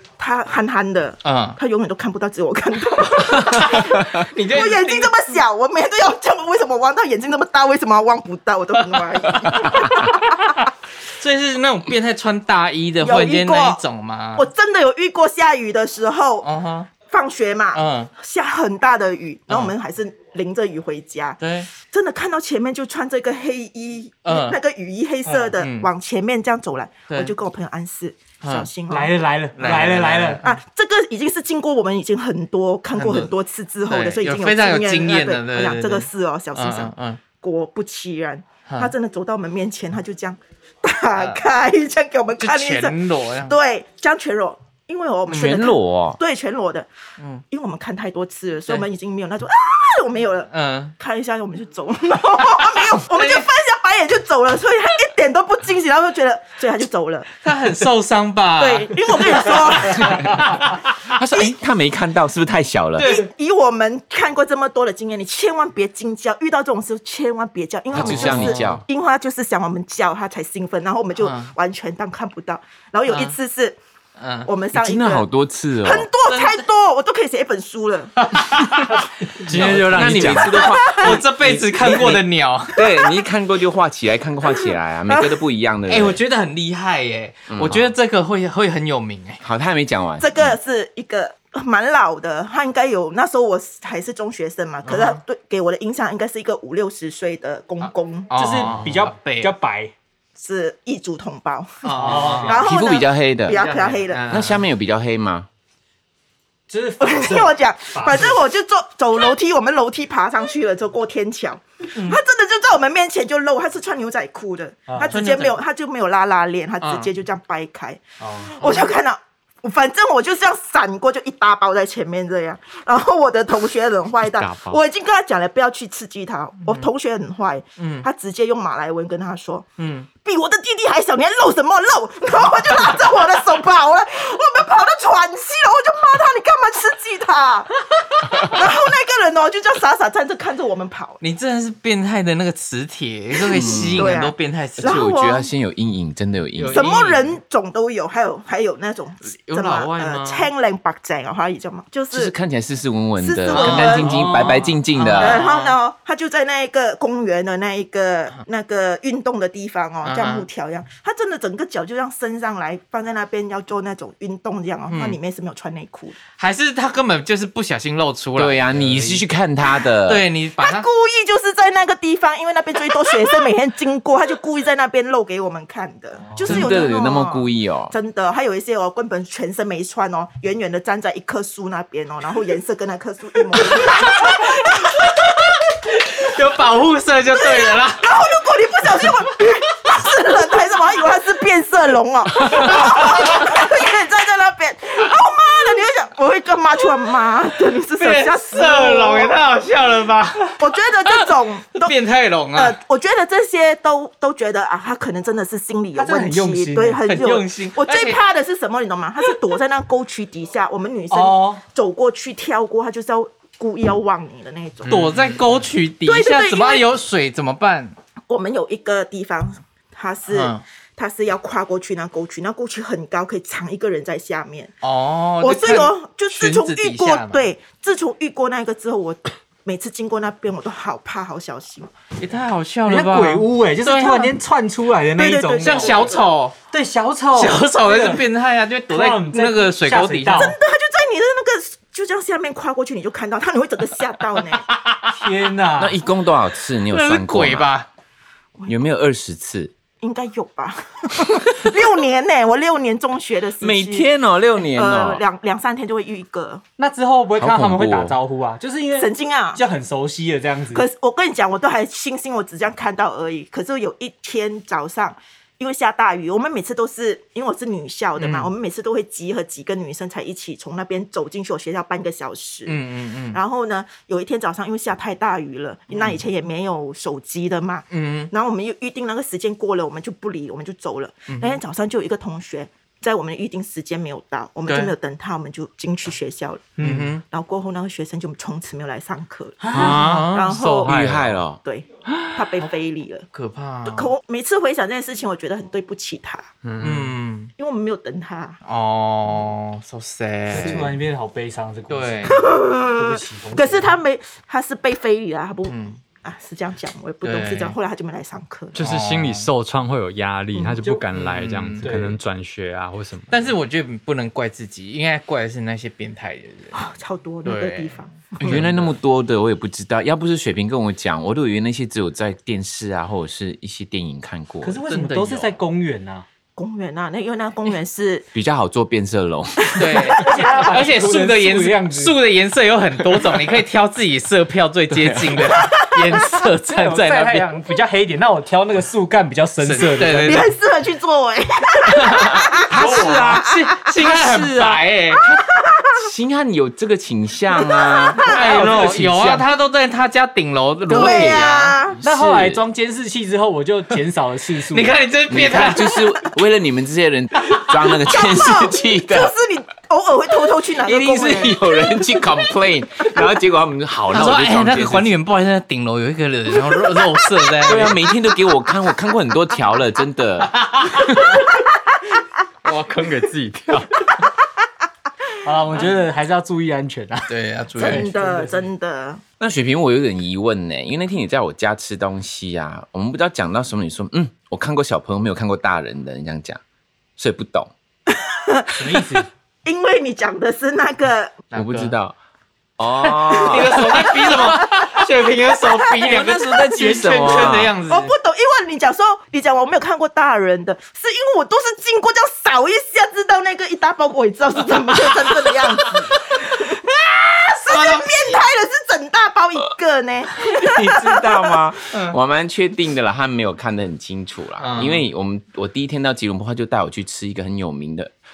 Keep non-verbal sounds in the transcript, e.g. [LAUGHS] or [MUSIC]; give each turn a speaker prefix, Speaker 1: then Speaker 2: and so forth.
Speaker 1: 他憨憨的，
Speaker 2: 嗯，
Speaker 1: 他永远都看不到，只有我看到。
Speaker 2: [LAUGHS] 你就
Speaker 1: [LAUGHS] 我眼睛这么小，我每天都要这么，为什么望到眼睛那么大，为什么望不到？我都很怀疑。
Speaker 2: [LAUGHS] 所以是那种变态穿大衣的，
Speaker 1: 有
Speaker 2: 忽
Speaker 1: 遇
Speaker 2: 然间
Speaker 1: 过
Speaker 2: 那一种吗？
Speaker 1: 我真的有遇过下雨的时候，
Speaker 2: 嗯哼，
Speaker 1: 放学嘛，
Speaker 2: 嗯，
Speaker 1: 下很大的雨，然后我
Speaker 2: 嗯
Speaker 1: 们还是淋着雨回家，
Speaker 2: 对，
Speaker 1: 真的看到前面就穿着一个黑衣，
Speaker 2: 嗯
Speaker 1: 那个雨衣黑色的
Speaker 2: 嗯嗯
Speaker 1: 往前面这样走来，
Speaker 2: 对
Speaker 1: 我就跟我朋友暗示
Speaker 2: 嗯
Speaker 1: 小心哦。
Speaker 3: 来了来了来了来了，
Speaker 1: 啊，这个已经是经过我们已经很多看过
Speaker 2: 很多
Speaker 1: 很多次之后的，
Speaker 2: 对
Speaker 1: 所以已经
Speaker 2: 有非常有
Speaker 1: 经验
Speaker 2: 经验的
Speaker 1: 了对我
Speaker 2: 对对
Speaker 1: 想
Speaker 2: 对
Speaker 1: 这个是哦，小心
Speaker 2: 嗯
Speaker 1: 小
Speaker 2: 嗯嗯，
Speaker 1: 果不其然，
Speaker 2: 嗯
Speaker 1: 他真的走到我们面前，他就这样打开，这样给我们
Speaker 2: 嗯就
Speaker 1: 看一下，
Speaker 2: 全裸呀，
Speaker 1: 对，这样全裸，因为我们睡得
Speaker 4: 全
Speaker 1: 太，
Speaker 4: 裸哦，
Speaker 1: 对，全裸的，
Speaker 2: 嗯
Speaker 1: 因为我们看太多次了，所
Speaker 2: 对
Speaker 1: 以我们已经没有那种啊，我没有了。
Speaker 2: 嗯，
Speaker 1: 看一下，我们就走了，没有，我们就翻一下白眼就走了，所以他一点都不惊喜，然后就觉得，所以他就走了。
Speaker 2: 他很受伤
Speaker 4: 啊
Speaker 2: 吧？
Speaker 1: [LAUGHS] 对，因为我跟你说，
Speaker 4: 他说：“哎，他没看到，是不是太小了？”
Speaker 2: 对，
Speaker 1: 以我们看过这么多的经验，你千万别惊叫，遇到这种事千万别叫，因为
Speaker 4: 他
Speaker 1: 他
Speaker 4: 就
Speaker 1: 们
Speaker 4: 像你
Speaker 1: 是。
Speaker 4: 叫，
Speaker 1: 因为他就是想我们叫他才兴奋，然后我们就
Speaker 4: 啊
Speaker 2: 嗯
Speaker 1: 完全当看不到。然后有一次是
Speaker 2: 嗯，
Speaker 1: 我们上一
Speaker 4: 哎真
Speaker 1: 个
Speaker 4: 的好多次哦。
Speaker 1: 很多太多，我都可以写一本书了。
Speaker 5: 今天就让
Speaker 4: 那
Speaker 5: 你
Speaker 4: 你
Speaker 5: 讲
Speaker 4: 每，次都画，
Speaker 2: [LAUGHS] 我这辈子看过的鸟，
Speaker 4: 对你一看过就画起来，看过画起来啊，每个都不一样的。
Speaker 5: [LAUGHS]
Speaker 2: 哎、我觉得很厉害耶、我觉得这个会会很有名哎、
Speaker 4: 好，他还没讲完。
Speaker 1: 这个是一个蛮老的，他应该有那时候我还是中学生嘛，
Speaker 4: 嗯
Speaker 1: 可是他对给我的印象应该是一个五六十岁的公公，
Speaker 4: 啊
Speaker 3: 就是比较
Speaker 2: 哦
Speaker 3: 比较白，
Speaker 1: 是异族同胞，
Speaker 2: 哦
Speaker 1: 然后
Speaker 4: 啊皮
Speaker 1: 呢
Speaker 4: 肤比较黑
Speaker 1: 比较
Speaker 4: 的，嗯
Speaker 1: 比较黑的。
Speaker 4: 那下面有比较黑吗？
Speaker 3: 就是
Speaker 1: 听
Speaker 4: [LAUGHS]
Speaker 1: 我讲，反正我就走走楼梯，我们楼梯爬上去了之后过天桥，他
Speaker 4: 嗯
Speaker 1: 真的就在我们面前就露，他是穿牛仔裤的，
Speaker 4: 啊
Speaker 1: 他直接没有，他就没有拉拉链，他直接就这样掰开，我就看到。反正我就这样闪过，就一大包在前面这样。然后我的同学很
Speaker 4: [LAUGHS]
Speaker 1: 坏
Speaker 4: 一
Speaker 1: 蛋
Speaker 4: 大，包嗯
Speaker 1: 我已经跟他讲了不要去刺激他。我同学很坏，他直接用马来文跟他说：“
Speaker 2: 嗯，
Speaker 1: 比我的弟弟还小，你还露什么露？然后我就拉着我的手跑了，我们跑到喘气了，我就骂他，你干嘛刺激他？然后那个人哦，就这样傻傻站着看着我们跑。
Speaker 2: 你真的是变态的那个磁铁，就可以吸引
Speaker 1: 对啊
Speaker 2: 很多变态磁铁
Speaker 4: 而且
Speaker 1: 然后
Speaker 4: 我觉得
Speaker 1: 啊
Speaker 4: 他先有阴影，真的有阴
Speaker 2: 有
Speaker 4: 影。
Speaker 1: 什么人种都有，还有还有那种
Speaker 2: 有
Speaker 1: 什么
Speaker 2: 老外吗
Speaker 1: 呃青蓝白净啊，华语叫什么？就
Speaker 4: 就是
Speaker 1: 是。
Speaker 4: 看起来斯斯文文
Speaker 1: 斯斯
Speaker 4: 的，
Speaker 1: 文文哦
Speaker 4: 干干净净、白白净净
Speaker 2: 啊
Speaker 1: 然
Speaker 4: 的。
Speaker 1: 后呢，他就在那一个公园的那一个
Speaker 4: 啊
Speaker 1: 那个运动的地方哦，
Speaker 2: 嗯
Speaker 1: 像木条一样，他真的整个脚就这样伸上来，放在那边要做那种运动这样哦，
Speaker 4: 嗯
Speaker 1: 他里面是没有穿内裤的，
Speaker 2: 还是他根本就是不小心露出来？
Speaker 4: 对呀，你是去看他的，，
Speaker 2: 对你把
Speaker 4: 啊
Speaker 1: 他
Speaker 2: 它
Speaker 1: 故意就是在那个地方，因为那边最多学生每天经过，他就故意在那边露给我们看的，就是
Speaker 4: 哦真
Speaker 1: 有
Speaker 4: 的有那么
Speaker 1: 意。
Speaker 4: 故意哦。
Speaker 1: 真的，还有一些哦，根本全身没穿哦，远远的站在一棵树那边哦，然后颜色跟那棵树一模一样。
Speaker 2: 有保护色就对了
Speaker 1: [LAUGHS]
Speaker 2: 啦。
Speaker 1: 然后哦如果你不小心问他是人还是什么，还以为他是变色龙哦，远远站在那边，哦妈的，你会想，我会跟妈去问妈的，你是什么吓
Speaker 2: 变
Speaker 1: 死我
Speaker 2: 色龙也太好笑了吧？
Speaker 1: 我觉得这种都
Speaker 2: 变态龙啊
Speaker 1: 呃！，我觉得这些都都觉得啊，他可能真的是心理有
Speaker 3: 他真的
Speaker 1: 问
Speaker 3: 很用
Speaker 1: 题，
Speaker 3: 心
Speaker 1: 对，
Speaker 3: 欸
Speaker 1: 很
Speaker 2: 很
Speaker 1: 有
Speaker 2: 用心
Speaker 1: 我
Speaker 2: 而且
Speaker 1: 最怕的是什么，你懂吗？他是躲在那个沟渠底下，我们女生
Speaker 3: 哦
Speaker 1: 走过去跳过，他就是要故意要望你的那种。
Speaker 2: 躲在沟渠底
Speaker 1: 对对
Speaker 2: 下，
Speaker 1: 对
Speaker 2: 怎么
Speaker 1: 因
Speaker 2: 啊
Speaker 1: 为
Speaker 2: 有水怎么办？
Speaker 1: 我们有一个地方，它是、
Speaker 2: 嗯
Speaker 1: 它是要跨过去那沟渠，那沟渠很高，可以藏一个人在下面。
Speaker 2: 哦，
Speaker 1: 我
Speaker 2: 就看
Speaker 1: 是有，就自
Speaker 2: 裙
Speaker 1: 从
Speaker 2: 子
Speaker 1: 遇
Speaker 2: 底
Speaker 1: 过
Speaker 2: 下嘛，
Speaker 1: 对，自从遇过那个之后，我每次经过那边，我都好怕，好小心。
Speaker 2: 也太好笑
Speaker 3: 人
Speaker 2: 了
Speaker 3: 家
Speaker 2: 吧！
Speaker 3: 鬼屋哎，就是
Speaker 2: 对啊
Speaker 3: 突然间窜出来的那一
Speaker 1: 对对
Speaker 3: 种
Speaker 1: 对，
Speaker 2: 像小丑，
Speaker 3: 对小丑，
Speaker 2: 小丑
Speaker 3: 那
Speaker 2: 那
Speaker 3: 个
Speaker 2: 是变态啊，就躲在
Speaker 3: 哇你在
Speaker 2: 那个水沟底
Speaker 3: 下
Speaker 2: 下
Speaker 3: 水。道
Speaker 1: 对，他就在你的那个就这样下面跨过去，你就看到他，你会整个吓到
Speaker 2: [LAUGHS]
Speaker 1: 呢。
Speaker 3: 天哪、
Speaker 4: 那一共多少次？你有
Speaker 2: 那是
Speaker 4: 算过
Speaker 2: 鬼
Speaker 4: 吗？
Speaker 2: 吧？
Speaker 4: 有没有二十次？
Speaker 1: 应该有吧？ [LAUGHS] 六年呢、我六年中学的时期
Speaker 4: 每天哦，六年
Speaker 1: 呃
Speaker 4: 哦，
Speaker 1: 两两三天就会遇一个
Speaker 3: 那之后不会看到他们会打
Speaker 4: 好恐怖哦
Speaker 3: 招呼啊，就是因为
Speaker 1: 神经啊。
Speaker 3: 就很熟悉的这样子。
Speaker 1: 可是我跟你讲，我都还星星，我只这样看到而已。可是有一天早上，因为下大雨，我们每次都是因为我是女校的嘛，
Speaker 2: 嗯
Speaker 1: 我们每次都会集合几个女生才一起从那边走进去我学校半个小时。
Speaker 2: 嗯嗯嗯
Speaker 1: 然后呢，有一天早上因为下太大雨了，那以前也没有手机的嘛，
Speaker 2: 嗯，
Speaker 1: 然后我们又预定那个时间过了，我们就不理，我们就走了。
Speaker 2: 嗯
Speaker 1: 那天早上就有一个同学在我们的预定时间没有到，我们
Speaker 2: 对
Speaker 1: 就没有等他，我们就进去学校了。
Speaker 2: 嗯哼
Speaker 1: 然后过后那个学生就从此没有来上课了，
Speaker 5: 啊，
Speaker 1: 然后
Speaker 5: 受害
Speaker 4: 厉害哦了。
Speaker 1: 对他被非礼了。
Speaker 2: 可怕啊。
Speaker 1: 可我每次回想这件事情，我觉得很对不起他，
Speaker 2: 嗯，
Speaker 1: 因为我们没有等他。
Speaker 2: 哦，so sad
Speaker 3: 突。然变得好悲伤，这故事。
Speaker 2: 对，
Speaker 3: 对不起，同学
Speaker 1: 呃可是他没，他是被非礼了，他不、
Speaker 2: 嗯
Speaker 1: 啊是这样讲，我也不懂
Speaker 2: 对
Speaker 1: 是这样。后来他就没来上课。
Speaker 5: 就是心理受创会有压力，他就不敢来这样子，
Speaker 3: 就嗯
Speaker 5: 可能转学啊或什么。
Speaker 2: 嗯但是我觉得不能怪自己，应该怪的是那些变态的人。
Speaker 1: 啊超多那个
Speaker 2: 对
Speaker 1: 地方，
Speaker 4: 原来那么多的我也不知道，要不是水瓶跟我讲，我都以为那些只有在电视啊或者是一些电影看过，
Speaker 3: 可是为什么都是在公园啊？
Speaker 1: 公园啊，那因为那个公园是
Speaker 4: 比较好做变色龙。
Speaker 2: [LAUGHS] 对，而
Speaker 3: 而
Speaker 2: 且树的颜
Speaker 3: 样
Speaker 2: 色，
Speaker 3: 子，
Speaker 2: 树的颜色有很多种，你可以挑自己色票最接近 [LAUGHS] 的颜色站在那
Speaker 3: 太
Speaker 2: 边。
Speaker 3: 阳比较黑一点，那我挑那个树干比较深色的。
Speaker 2: 对对
Speaker 1: 你
Speaker 2: 对，
Speaker 1: 很适合去做哎、
Speaker 2: 他是啊，性性爱很白哎，
Speaker 4: 啊星汉有这个倾向啊，
Speaker 2: 哎
Speaker 4: 有这
Speaker 2: 呦
Speaker 4: 个倾
Speaker 2: 有啊，
Speaker 4: 向
Speaker 2: 他都在他家顶楼裸
Speaker 1: 对
Speaker 2: 体
Speaker 1: 呀、
Speaker 2: 啊。
Speaker 3: 那后来装监视器之后，我就减少了次数。
Speaker 2: 你看你真
Speaker 4: 你
Speaker 2: 变态
Speaker 4: 看，，就是为了你们这些人装那个监视器
Speaker 1: 就
Speaker 4: 的，
Speaker 1: 是你偶尔会偷偷去哪个
Speaker 4: 一定
Speaker 1: 公
Speaker 4: 是
Speaker 1: 园，
Speaker 4: 有人去 complain，然后结果他们就好，
Speaker 2: 他
Speaker 4: 那
Speaker 2: 说
Speaker 4: 我就
Speaker 2: 哎，
Speaker 4: 装
Speaker 2: 那
Speaker 4: 监
Speaker 2: 个
Speaker 4: 视
Speaker 2: 管理
Speaker 4: 器。
Speaker 2: 员不好意思，顶楼有一个人，然后肉肉色在那
Speaker 4: 对
Speaker 2: 边
Speaker 4: 啊，。每天都给我看，我看过很多条了，真的。
Speaker 5: 挖坑给自己跳，
Speaker 3: [LAUGHS] 好了，我觉得还是要注意安全啊。
Speaker 2: 对要注
Speaker 1: 真的真的，
Speaker 4: 那水瓶，我有点疑问呢，因为那天你在我家吃东西啊，我们不知道讲到什么，你说嗯，我看过小朋友，没有看过大人的，你这样讲，所以不懂，
Speaker 3: 什么意 [LAUGHS] 思？
Speaker 1: 因为你讲的是那个，
Speaker 2: 哪
Speaker 4: 我
Speaker 2: 个
Speaker 4: 不知道。哦，
Speaker 2: 你的手在比什么？ [LAUGHS] 雪萍的手比 [LAUGHS] 两个
Speaker 4: 我那时候在举什么啊
Speaker 2: 圈圈的样子
Speaker 1: 我。哦不懂，因为你讲说你讲我没有看过大人的，是因为我都是经过这样扫一下，知道那个一大包，我也知道是怎么真正的样子。 [LAUGHS] 啊，神经变态的是整大包一个 [LAUGHS] 呢，
Speaker 4: 你知道吗？我蛮确定的啦，他没有看得很清楚啦，
Speaker 2: 嗯
Speaker 4: 因为我们我第一天到吉隆坡，他就带我去吃一个很有名的。